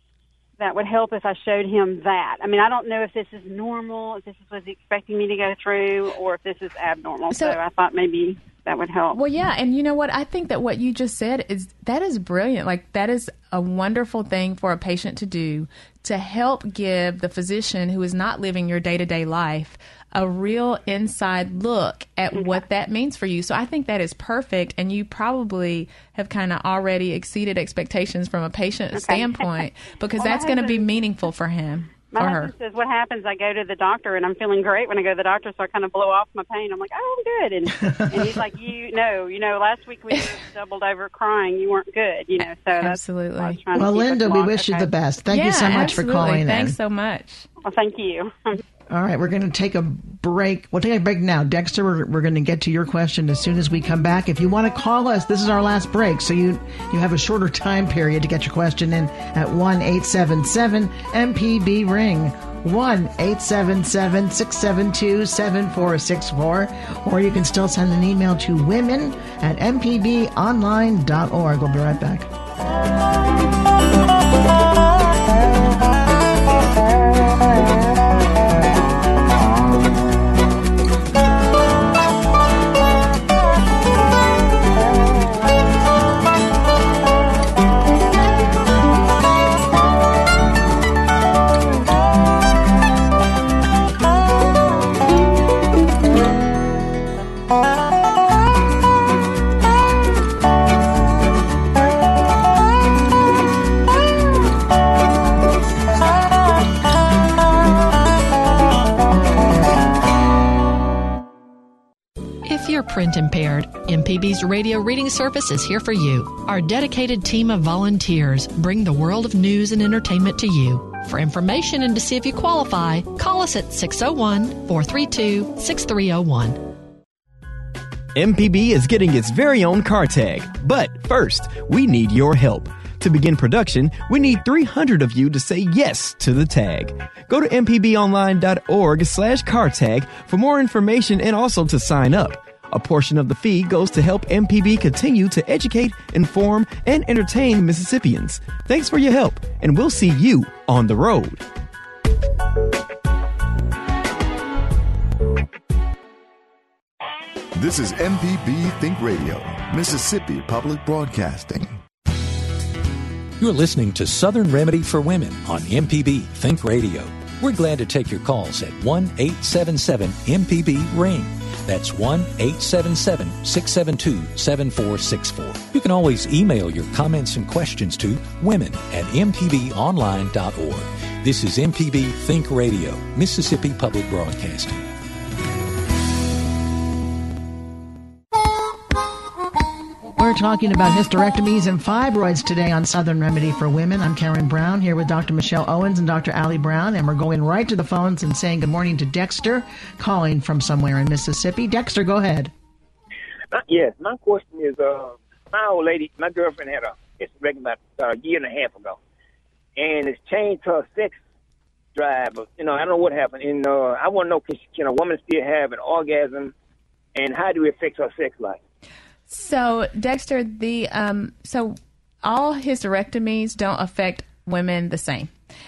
that would help if I showed him that. I mean, I don't know if this is normal, if this is what he's expecting me to go through, or if this is abnormal. So, So- I thought maybe that would help. Well, yeah, and you know what? I think that what you just said is that is brilliant. Like that is a wonderful thing for a patient to do to help give the physician who is not living your day-to-day life a real inside look at mm-hmm. what that means for you. So I think that is perfect and you probably have kind of already exceeded expectations from a patient standpoint because Well, that's going to be meaningful for him My or her. husband says, "What happens? I go to the doctor and I'm feeling great when I go to the doctor, so I kind of blow off my pain. I'm like, oh, I'm good." And, and he's like, "You know, you know, last week we doubled over crying. You weren't good, you know." So absolutely. I was trying to Well, Linda, we along. wish you the best. Thank you so Yeah, much for absolutely. calling in. Thanks so much. Well, thank you. All right, we're going to take a break. We'll take a break now. Dexter, we're, we're going to get to your question as soon as we come back. If you want to call us, this is our last break, so you you have a shorter time period to get your question in at 1 877 MPB Ring. 1 877 672 7464. Or you can still send an email to women at mpbonline.org. We'll be right back. Print impaired, MPB's radio reading service is here for you. Our dedicated team of volunteers bring the world of news and entertainment to you. For information and to see if you qualify, call us at 601 432 6301. MPB is getting its very own car tag. But first, we need your help. To begin production, we need 300 of you to say yes to the tag. Go to mpbonline.org slash car tag for more information and also to sign up. A portion of the fee goes to help MPB continue to educate, inform, and entertain Mississippians. Thanks for your help, and we'll see you on the road. This is MPB Think Radio, Mississippi Public Broadcasting. You're listening to Southern Remedy for Women on MPB Think Radio. We're glad to take your calls at 1 877 MPB Ring. That's 1 877 672 7464. You can always email your comments and questions to women at mpbonline.org. This is MPB Think Radio, Mississippi Public Broadcasting. We're talking about hysterectomies and fibroids today on Southern Remedy for Women. I'm Karen Brown here with Dr. Michelle Owens and Dr. Allie Brown, and we're going right to the phones and saying good morning to Dexter, calling from somewhere in Mississippi. Dexter, go ahead. Uh, yes, my question is, uh, my old lady, my girlfriend had a hysterectomy about uh, a year and a half ago, and it's changed her sex drive. You know, I don't know what happened. And uh, I want to know, can, she, can a woman still have an orgasm, and how do it affect her sex life? So, Dexter, the um, so all hysterectomies don't affect women the same.